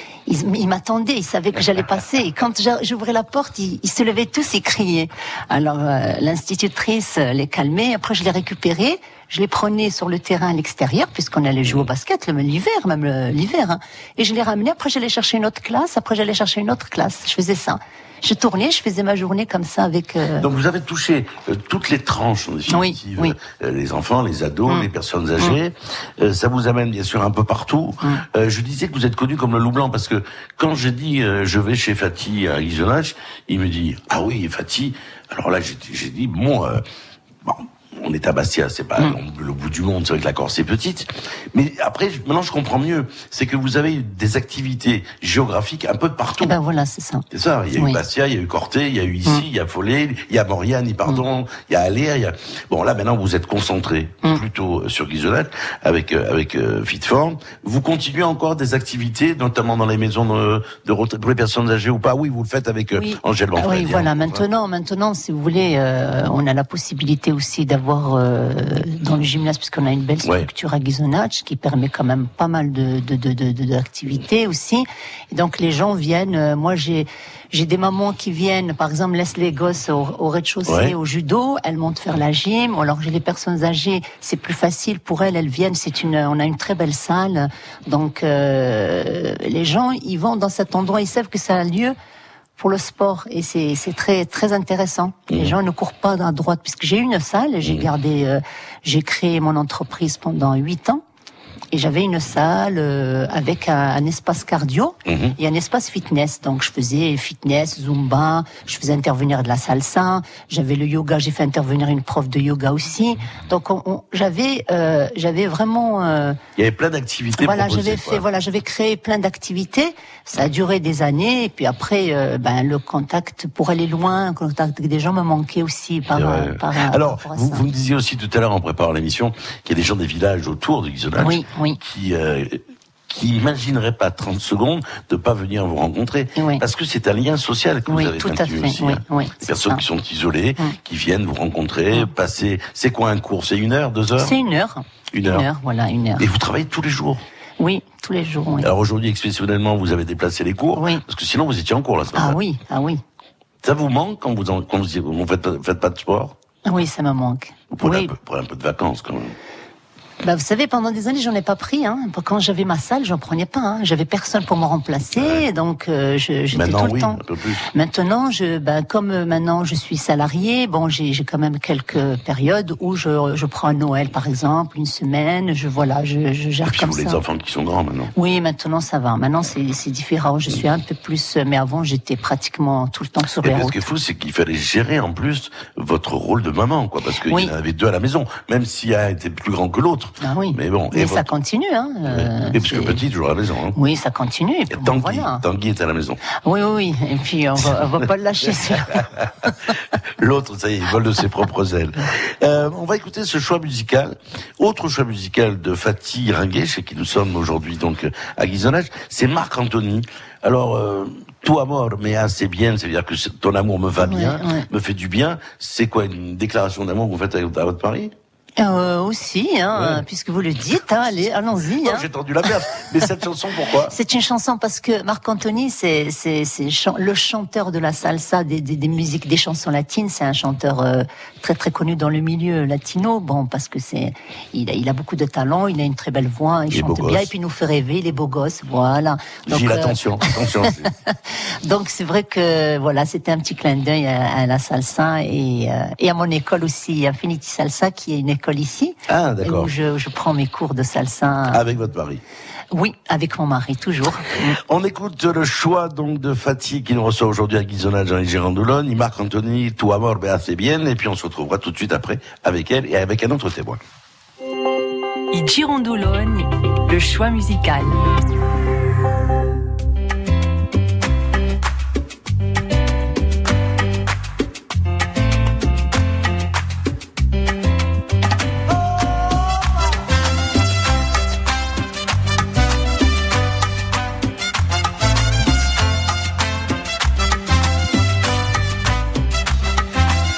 ils m'attendaient, ils savaient que j'allais passer. Et quand j'ouvrais la porte, ils, se levaient tous et criaient. Alors euh, l'institutrice les calmait. Après, je les récupérais, je les prenais sur le terrain à l'extérieur, puisqu'on allait jouer au basket l'hiver, même l'hiver. hein. Et je les ramenais. Après, j'allais chercher une autre classe. Après, j'allais chercher une autre classe. Je faisais ça. Je tournais, je faisais ma journée comme ça avec. euh, Donc vous avez touché euh, toutes les tranches, en définitive. Euh, les enfants, les ados, Mm. les personnes âgées. Euh, ça vous amène bien sûr un peu partout. Mm. Euh, je disais que vous êtes connu comme le loup blanc parce que quand j'ai dit euh, je vais chez Fatih à Ghisonach, il me dit ah oui Fatih. Alors là j'ai j'ai dit bon. euh, bon on est à Bastia, c'est pas Mm. plus le bout du monde, c'est vrai que la Corse est petite. Mais après, maintenant je comprends mieux. C'est que vous avez des activités géographiques un peu partout. Eh ben voilà, c'est ça. C'est ça, il y a Oui. eu Bastia, il y a eu Corté, il y a eu ici, Mm. il y a Follet, il y a Moriani, pardon, il y a Aller, il y a... Bon, là, maintenant, vous êtes concentré plutôt euh, sur Guisonette avec, euh, avec euh, Fitform. Vous continuez encore des activités, notamment dans les maisons de, de retraite pour les personnes âgées ou pas? Oui, vous le faites avec euh, Oui. Angèle Ah Manfredi, Oui, hein. voilà. Maintenant, maintenant, si vous voulez, euh, on a la possibilité aussi d'avoir euh, dans le gymnase, puisqu'on a une belle Ouais. structure à Ghisonach qui permet quand même pas mal de de de de- de- d'activités aussi. Et donc les gens viennent. euh, moi, j'ai j'ai des mamans qui viennent, par exemple, laissent les gosses au, au rez-de-chaussée Ouais. au judo. Elles montent faire la gym. Alors j'ai les personnes âgées, c'est plus facile pour elles. Elles viennent. C'est une, on a une très belle salle. Donc euh, les gens, ils vont dans cet endroit. Ils savent que c'est un lieu pour le sport et c'est c'est très très intéressant. Les gens ne courent pas à droite. Puisque j'ai une salle, j'ai gardé, euh, j'ai créé mon entreprise pendant huit ans et j'avais une salle euh, avec un, un espace cardio. Et un espace fitness. Donc je faisais fitness, zumba, je faisais intervenir de la salsa, j'avais le yoga, j'ai fait intervenir une prof de yoga aussi. Donc on- on- j'avais euh, j'avais vraiment euh, Il y avait plein d'activités voilà, j'avais fait, voilà, j'avais créé plein d'activités. Ça a duré des années, et puis après, euh, ben le contact pour aller loin, le contact avec des gens me manquait aussi par. Par, euh, Alors, vous, me disiez aussi tout à l'heure en préparant l'émission qu'il y a des gens des villages autour de Guisonach Oui, oui. qui euh, qui imagineraient pas 30 secondes de pas venir vous rencontrer parce que c'est un lien social que Oui, vous avez tout à fait, aussi. oui, hein. oui, Des c'est personnes ça. qui sont isolées, qui viennent vous rencontrer, passer. C'est quoi un cours? C'est une heure, deux heures? C'est une heure. Une heure. voilà, une heure. Et vous travaillez tous les jours? Oui, tous les jours. oui. Alors aujourd'hui, exceptionnellement, vous avez déplacé les cours. Parce que sinon, vous étiez en cours la semaine Ah oui, ah oui. Ça vous manque quand vous en, quand vous, y- vous faites, pas- faites pas de sport? Oui, ça me manque. Vous prenez, Oui. un peu, prenez un peu de vacances quand même. Bah, vous savez, pendant des années, j'en ai pas pris. Hein. Quand j'avais ma salle, j'en prenais pas. Hein. J'avais personne pour me remplacer, donc euh, je- j'étais Maintenant, tout le oui, temps. un peu plus. Maintenant, je, bah, comme euh, maintenant je suis salarié, bon, j'ai quand même quelques périodes où je, je prends un Noël, par exemple, une semaine. Je voilà, je, je gère puis comme vous, les ça. enfants qui sont grands maintenant. Oui, maintenant ça va. Maintenant c'est c'est différent. Je suis un peu plus, mais avant j'étais pratiquement tout le temps sur Et les puis, ce routes. qui est fou, c'est qu'il fallait gérer en plus votre rôle de maman, quoi, parce qu'il Oui. y en avait deux à la maison, même si un était plus grand que l'autre. Ah oui. Mais bon, Mais et ça continue, hein. euh, et parce que c'est- petit, toujours à la maison. Hein. Oui, ça continue. Et puis, bon, Tanguy, voilà. Tanguy est à la maison. Oui, oui, oui. Et puis on va, on va pas le lâcher. L'autre, ça y est, il vole de ses propres ailes. Euh, on va écouter ce choix musical. Autre choix musical de Fatih Ringuet, chez qui nous sommes aujourd'hui donc à Guisonnage, c'est Marc Anthony. Alors, euh, tout amour, mais assez bien, c'est-à-dire que ton amour me va bien, ouais. me fait du bien. C'est quoi, une déclaration d'amour que vous faites à votre mari? Euh, aussi, hein, puisque vous le dites. hein, allez, allons-y. hein. J'ai tendu la perche. Mais cette chanson, pourquoi C'est une chanson parce que Marc Anthony, c'est c'est c'est chan- le chanteur de la salsa, des, des, des musiques, des chansons latines. C'est un chanteur euh, très très connu dans le milieu latino. Bon, parce que c'est il a, il a beaucoup de talent, il a une très belle voix, il, Il chante bien et puis il nous fait rêver. Il est beau gosse, voilà. Gilles, euh, attention, attention. donc c'est vrai que voilà, c'était un petit clin d'œil à, à la salsa et, euh, et à mon école aussi, Infinity Salsa, qui est une école ici. Ah, d'accord. Où je, je prends mes cours de salsa. Avec votre mari. Oui, avec mon mari, toujours. On écoute le choix donc de Fatih qui nous reçoit aujourd'hui à Guisonnage dans les Girandoulogne. Il marque Anthony, tout amor, ben assez bien. Et puis on se retrouvera tout de suite après avec elle et avec un autre témoin. I Girondologne, le choix musical.